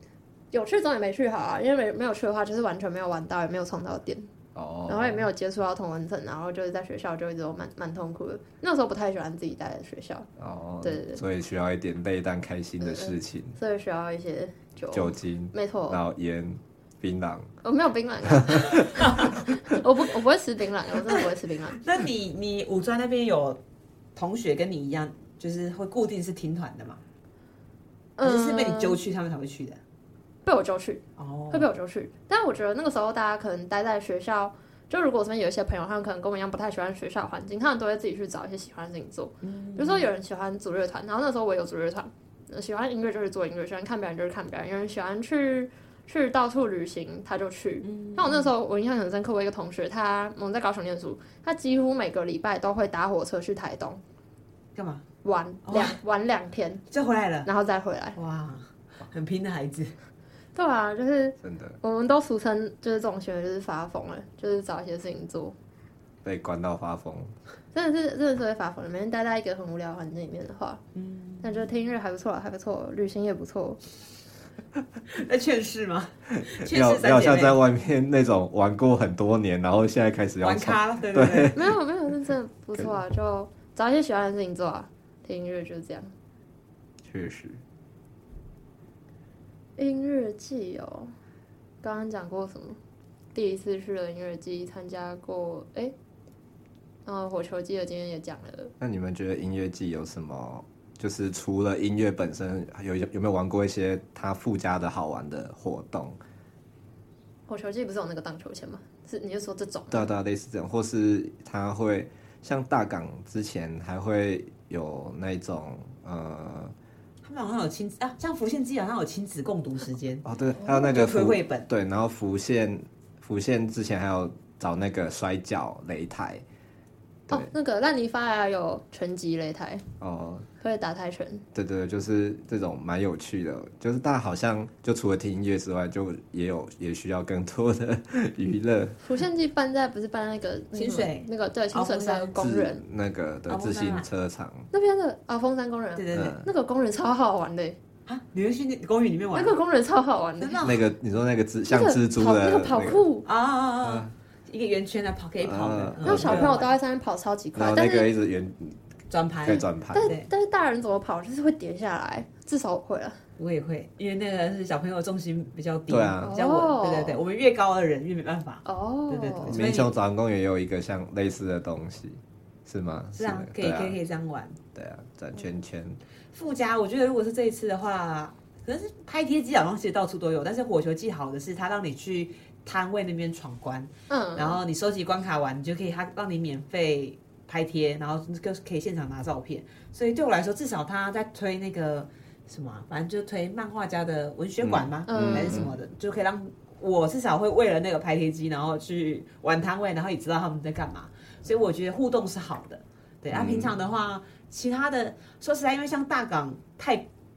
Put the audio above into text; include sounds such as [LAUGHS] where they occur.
有去总也没去好啊，因为没没有去的话，就是完全没有玩到，也没有充到电，哦，然后也没有接触到同文层，然后就是在学校就一直都蛮蛮痛苦的。那时候不太喜欢自己待在学校，哦，对对对所以需要一点累但开心的事情，所以需要一些酒。酒精，没错，然后烟、槟榔，我没有槟榔，啊 [LAUGHS] 我不我不会吃槟榔，啊我真的不会吃槟榔。那你你五专那边有同学跟你一样，就是会固定是听团的嘛？嗯还是是被你揪去他们才会去的？被我揪去，哦会，被我揪去。但我觉得那个时候大家可能待在学校，就如果身边有一些朋友，他们可能跟我一样不太喜欢学校环境，他们都会自己去找一些喜欢的事情做。嗯比如说有人喜欢组乐团，然后那时候我也有组乐团，呃喜欢音乐就是做音乐，喜欢看表演就是看表演，有人喜欢去。去到处旅行，他就去。嗯那我那时候我印象很深刻，我一个同学，他我们在高雄念书，他几乎每个礼拜都会搭火车去台东干嘛？玩两、玩两天，就回来了？然后再回来。哇，很拼的孩子。对啊，就是真的我们都俗称就是这种行为就是发疯了，就是找一些事情做，被关到发疯。真的是真的是会发疯的。每天待在一个很无聊的环境里面的话，嗯，那就听音乐还不错啊，还不错，旅行也不错。在劝世吗？ [LAUGHS] 劝要世要三姐像在妹。外面 [LAUGHS] 那种玩过很多年，然后现在开始要玩从咖，对对对，没有没有，是真的不错啊，就找一些喜欢的事情做啊，听音乐就是这样。确实音乐季哦，刚刚讲过什么？第一次去了音乐季，参加过，哎、嗯、然后火球记的今天也讲了。那你们觉得音乐季有什么？就是除了音乐本身，有有没有玩过一些它附加的好玩的活动？火球季不是有那个荡秋千吗？是你是说这种？对啊对啊，类似这种，或是它会像大港之前还会有那种呃他们好像有亲子啊，像浮现机好像有亲子共读时间，哦对，还有那个就推浮绘本对，然后浮现浮现之前还有找那个摔跤擂台，对哦，那个烂泥发芽有拳击擂台，哦、可以打泰拳。 [LAUGHS] 对对对，就是这种蛮有趣的，就是大家好像就除了听音乐之外，就也有也需要更多的 [LAUGHS] 娱乐，浮现记办在不是办那个那个清水那个对清水那个工自人那个的哦自当行然车场，那边的啊峰山工人啊对，对对，嗯那个工人超好玩的，啊，你们去那公园里面那玩，啊个工人超好玩的真，的那个你说那个蜘像那个蜘蛛跑的那个跑嗯酷，啊啊啊啊，一个圆圈来跑可以跑的啊，嗯然后小朋友都对在上面跑超级然快后，那但个是一直圆转盘可以，转盘，但对是但是大人怎么跑就是会跌下来，至少我会啊了。我也会，因为那个是小朋友重心比较低，对啊比较稳，哦对对对，我们越高的人越没办法，哦，对对对民雄早安公园也有一个像类似的东西，是吗？是啊的，可以对啊可以可以这样玩。对啊，转圈圈，附加，我觉得如果是这一次的话，可能是拍贴机好像其实到处都有，但是火球季好的是它让你去摊位那边闯关，嗯，然后你收集关卡完，你就可以它让你免费拍贴，然后就可以现场拿照片。所以对我来说，至少他在推那个什么啊、反正就推漫画家的文学馆嘛，嗯嗯还是什么的，就可以让我至少会为了那个拍贴机，然后去玩摊位，然后也知道他们在干嘛。所以我觉得互动是好的。对，啊，嗯平常的话，其他的说实在，因为像大港太